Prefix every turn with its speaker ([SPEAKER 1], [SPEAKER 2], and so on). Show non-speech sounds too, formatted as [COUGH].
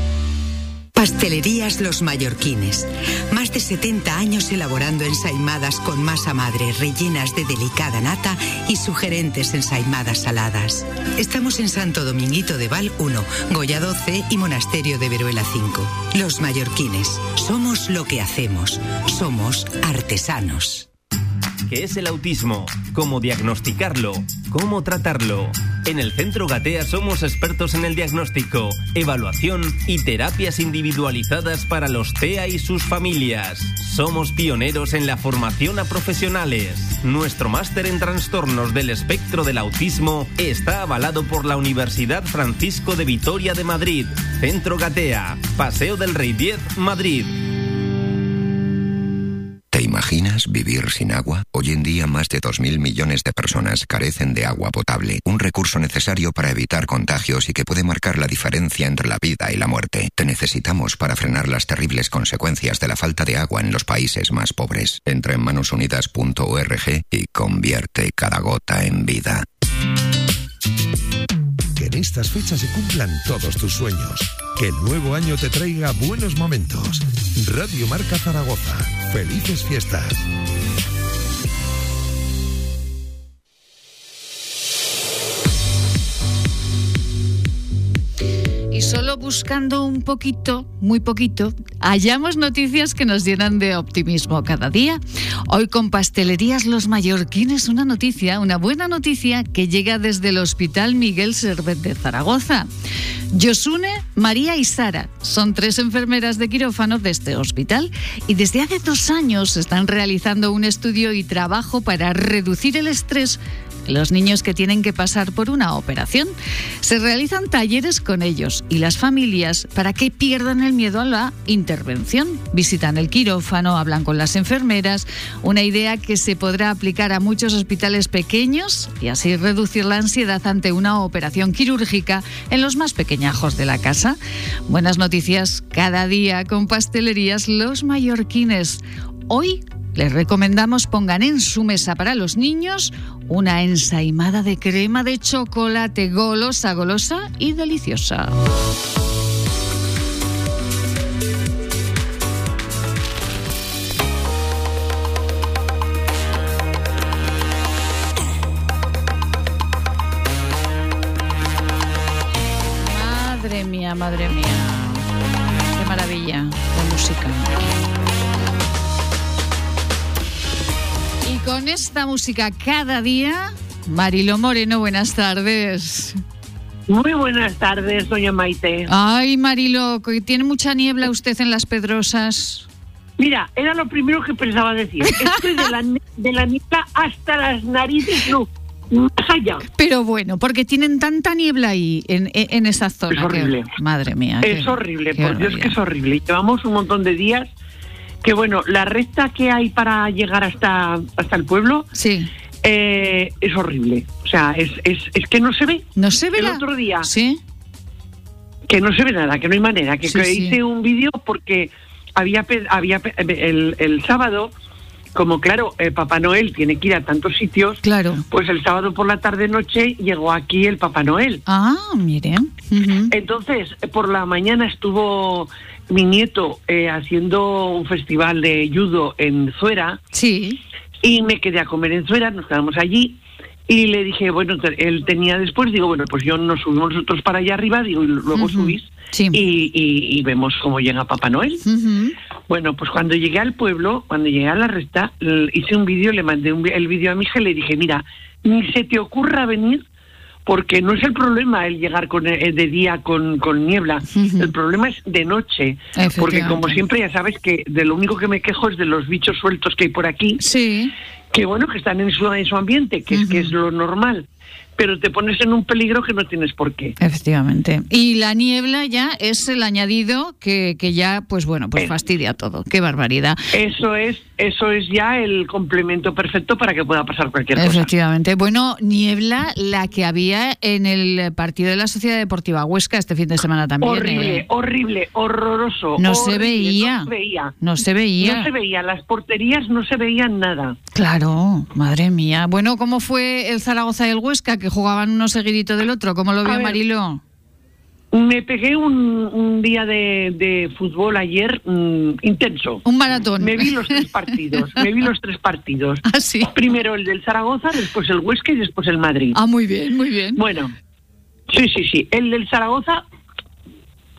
[SPEAKER 1] Pastelerías Los Mallorquines. Más de 70 años elaborando ensaimadas con masa madre rellenas de delicada nata y sugerentes ensaimadas saladas. Estamos en Santo Dominguito de Val 1, Goya 12 y Monasterio de Veruela 5. Los Mallorquines. Somos lo que hacemos. Somos artesanos.
[SPEAKER 2] ¿Qué es el autismo? ¿Cómo diagnosticarlo? ¿Cómo tratarlo? En el Centro Gatea somos expertos en el diagnóstico, evaluación y terapias individualizadas para los TEA y sus familias. Somos pioneros en la formación a profesionales. Nuestro máster en trastornos del espectro del autismo está avalado por la Universidad Francisco de Vitoria de Madrid. Centro Gatea, Paseo del Rey 10, Madrid.
[SPEAKER 3] ¿Te imaginas vivir sin agua? Hoy en día más de 2.000 millones de personas carecen de agua potable, un recurso necesario para evitar contagios y que puede marcar la diferencia entre la vida y la muerte. Te necesitamos para frenar las terribles consecuencias de la falta de agua en los países más pobres. Entra en manosunidas.org y convierte cada gota en vida.
[SPEAKER 4] Estas fechas se cumplan todos tus sueños. Que el nuevo año te traiga buenos momentos. Radio Marca Zaragoza. Felices fiestas.
[SPEAKER 5] Y solo buscando un poquito, muy poquito, hallamos noticias que nos llenan de optimismo cada día. Hoy con Pastelerías Los Mallorquines una noticia, una buena noticia que llega desde el Hospital Miguel Servet de Zaragoza. Yosune, María y Sara son tres enfermeras de quirófano de este hospital y desde hace dos años están realizando un estudio y trabajo para reducir el estrés los niños que tienen que pasar por una operación. Se realizan talleres con ellos y las familias para que pierdan el miedo a la intervención. Visitan el quirófano, hablan con las enfermeras, una idea que se podrá aplicar a muchos hospitales pequeños y así reducir la ansiedad ante una operación quirúrgica en los más pequeñajos de la casa. Buenas noticias cada día con pastelerías Los Mallorquines. Hoy les recomendamos pongan en su mesa para los niños una ensaimada de crema de chocolate golosa, golosa y deliciosa. Madre mía, madre mía. Qué maravilla de música. Con esta música cada día, Marilo Moreno, buenas tardes.
[SPEAKER 6] Muy buenas tardes, doña Maite.
[SPEAKER 5] Ay, Marilo, tiene mucha niebla usted en las Pedrosas.
[SPEAKER 6] Mira, era lo primero que pensaba decir. Estoy de la, [LAUGHS] de la niebla hasta las narices, no, más allá.
[SPEAKER 5] Pero bueno, porque tienen tanta niebla ahí, en, en esa zona.
[SPEAKER 6] Es horrible.
[SPEAKER 5] que- madre mía.
[SPEAKER 6] Es
[SPEAKER 5] qué-
[SPEAKER 6] horrible,
[SPEAKER 5] qué
[SPEAKER 6] por Dios que es horrible. Llevamos un montón de días que, bueno, la recta que hay para llegar hasta, hasta el pueblo
[SPEAKER 5] Sí.
[SPEAKER 6] eh, es horrible. O sea, es, es, es que no se ve.
[SPEAKER 5] ¿No se ve
[SPEAKER 6] El
[SPEAKER 5] la-
[SPEAKER 6] otro día,
[SPEAKER 5] Sí.
[SPEAKER 6] que no se ve nada, que no hay manera. Que,
[SPEAKER 5] Sí,
[SPEAKER 6] que hice un vídeo porque había, había el, el sábado, como claro, eh, Papá Noel tiene que ir a tantos sitios,
[SPEAKER 5] Claro.
[SPEAKER 6] pues el sábado por la tarde-noche llegó aquí el Papá Noel.
[SPEAKER 5] Ah, mire.
[SPEAKER 6] Entonces, por la mañana estuvo mi nieto eh, haciendo un festival de judo en Zuera
[SPEAKER 5] Sí.
[SPEAKER 6] y me quedé a comer en Zuera, nos quedamos allí y le dije, bueno, él tenía después, digo, bueno, pues yo nos subimos nosotros para allá arriba, digo, y luego subís
[SPEAKER 5] Sí.
[SPEAKER 6] y, y- y vemos cómo llega Papá Noel. Bueno, pues cuando llegué al pueblo, cuando llegué a la resta, hice un vídeo, le mandé un el vídeo a mi hija y le dije, mira, ni se te ocurra venir porque no es el problema el llegar con, eh, de día con, con niebla, el problema es de noche, porque como siempre ya sabes que de lo único que me quejo es de los bichos sueltos que hay por aquí,
[SPEAKER 5] Sí.
[SPEAKER 6] que bueno, que están en su, en su ambiente, que, es, que es lo normal, pero te pones en un peligro que no tienes por qué.
[SPEAKER 5] Efectivamente. Y la niebla ya es el añadido que, que ya, pues bueno, pues
[SPEAKER 6] Eh.
[SPEAKER 5] fastidia todo. Qué barbaridad.
[SPEAKER 6] Eso es, eso es ya el complemento perfecto para que pueda pasar cualquier cosa.
[SPEAKER 5] Efectivamente. Bueno, niebla la que había en el partido de la Sociedad Deportiva Huesca este fin de semana también.
[SPEAKER 6] Horrible,
[SPEAKER 5] ¿eh?
[SPEAKER 6] horrible, horroroso.
[SPEAKER 5] No se
[SPEAKER 6] horrible,
[SPEAKER 5] veía.
[SPEAKER 6] No se veía.
[SPEAKER 5] No se veía.
[SPEAKER 6] No se veía. Las porterías no se veían nada.
[SPEAKER 5] Claro, madre mía. Bueno, ¿cómo fue el Zaragoza y el Huesca que jugaban uno seguidito del otro? ¿Cómo lo vio. Marilo?
[SPEAKER 6] Me pegué un, un día de, de fútbol ayer mm, intenso.
[SPEAKER 5] Un maratón.
[SPEAKER 6] Me vi los tres partidos. me vi los tres partidos. [LAUGHS]
[SPEAKER 5] Ah, sí.
[SPEAKER 6] Primero el del Zaragoza, después el Huesca y después el Madrid.
[SPEAKER 5] Ah, muy bien, muy bien.
[SPEAKER 6] Bueno, sí, sí, sí. El del Zaragoza